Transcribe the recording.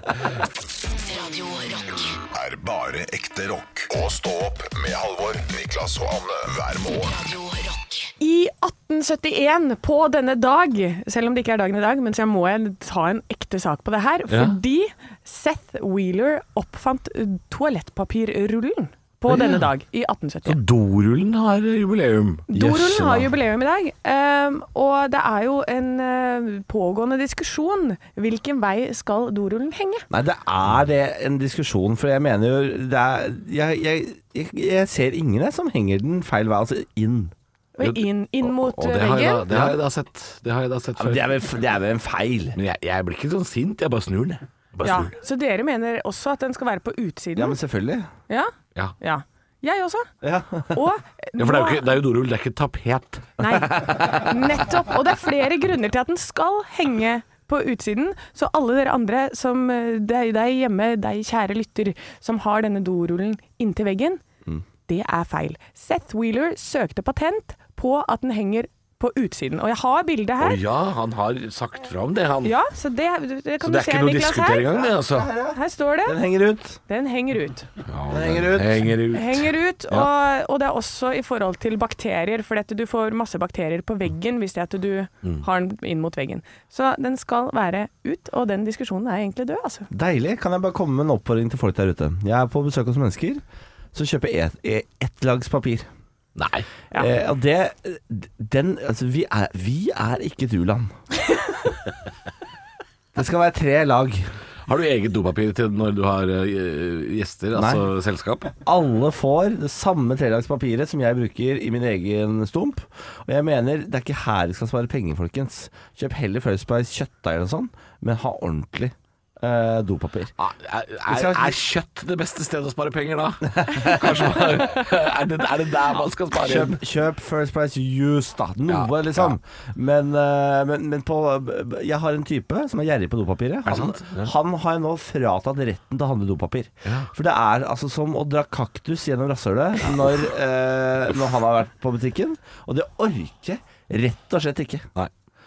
Radio Rock. Er bare ekte rock. Og stå opp med Halvor, Niklas og Anne hver morgen. Radio Rock. I 1871, på denne dag, selv om det ikke er dagen i dag, men så må jeg ta en ekte sak på det her, Ja. fordi Seth Wheeler oppfant toalettpapirrullen. på denne dag i 1870. Dorullen har eh, jubileum. Dorullen Jøsse, har da. jubileum i dag, ehm, og det er jo en eh, pågående diskusjon. Hvilken vei skal dorullen henge? Nei, det er det en diskusjon, for jeg mener jo det er, jeg, jeg, jeg, jeg ser ingen jeg som henger den feil vei, altså inn. Og Inn, inn mot eh, Og det har, jeg da, veggen? det har jeg da sett, det har jeg da sett før. Det er vel, det er vel en feil. Men jeg, jeg blir ikke sånn sint, jeg bare snur den. jeg. Bare Ja, snur den. så dere mener også at den skal være på Ja, utsiden? men selvfølgelig. Ja? Ja. ja. Jeg også. Ja. Og Ja, for det er jo, ikke, det er jo dorull, det er ikke tapet. Nei, nettopp. Og det er flere grunner til at den skal henge på utsiden. Så alle dere andre som eh, deg, deg hjemme, deg kjære lytter, som har denne dorullen inntil veggen, Mm. det er feil. Seth Wheeler søkte patent på at den henger på utsiden. Og jeg har bildet Å her. ja, han har sagt fra om det, han. Ja, så det, det Så kan det du er se, ikke noe å Niklas, diskutere her. engang, det, altså. Her står det. Den henger ut. Den henger ut. den henger ut. Henger ut. Henger ut, og, og det er også i forhold til bakterier, for at du får masse bakterier på veggen hvis det er at du Mm. har den inn mot veggen. Så den skal være ut, og den diskusjonen er egentlig død, altså. Deilig. Kan jeg bare komme med en oppfordring til folk der ute? Jeg er på besøk hos mennesker som kjøper et, et, ett lags papir. Nei. Ja. Eh, og det Den Altså, vi er, vi er ikke et u-land. det skal være tre lag. Har du eget dopapir til når du har eh, gjester, altså selskap? Alle får det samme trelagspapiret som jeg bruker i min egen stump. Og jeg mener, det er ikke her vi skal spare penger, folkens. Kjøp heller First Price kjøttdeig eller noe sånt, men ha ordentlig eh, dopapir. Ah, Er, er, skal- er kjøtt det beste stedet å spare penger, da? Kanskje man, er, det, er det der man skal spare? Kjøp, kjøp First Price Use, da. Noe, Ja, liksom. Men, eh, men, men på Jeg har en type som er gjerrig på dopapiret. det Han, sant? Ja. han har jeg nå fratatt retten til å handle dopapir. For det er altså som å dra kaktus gjennom rasshølet når, eh, når han har vært på butikken. Og det orker jeg rett og slett ikke. Nei.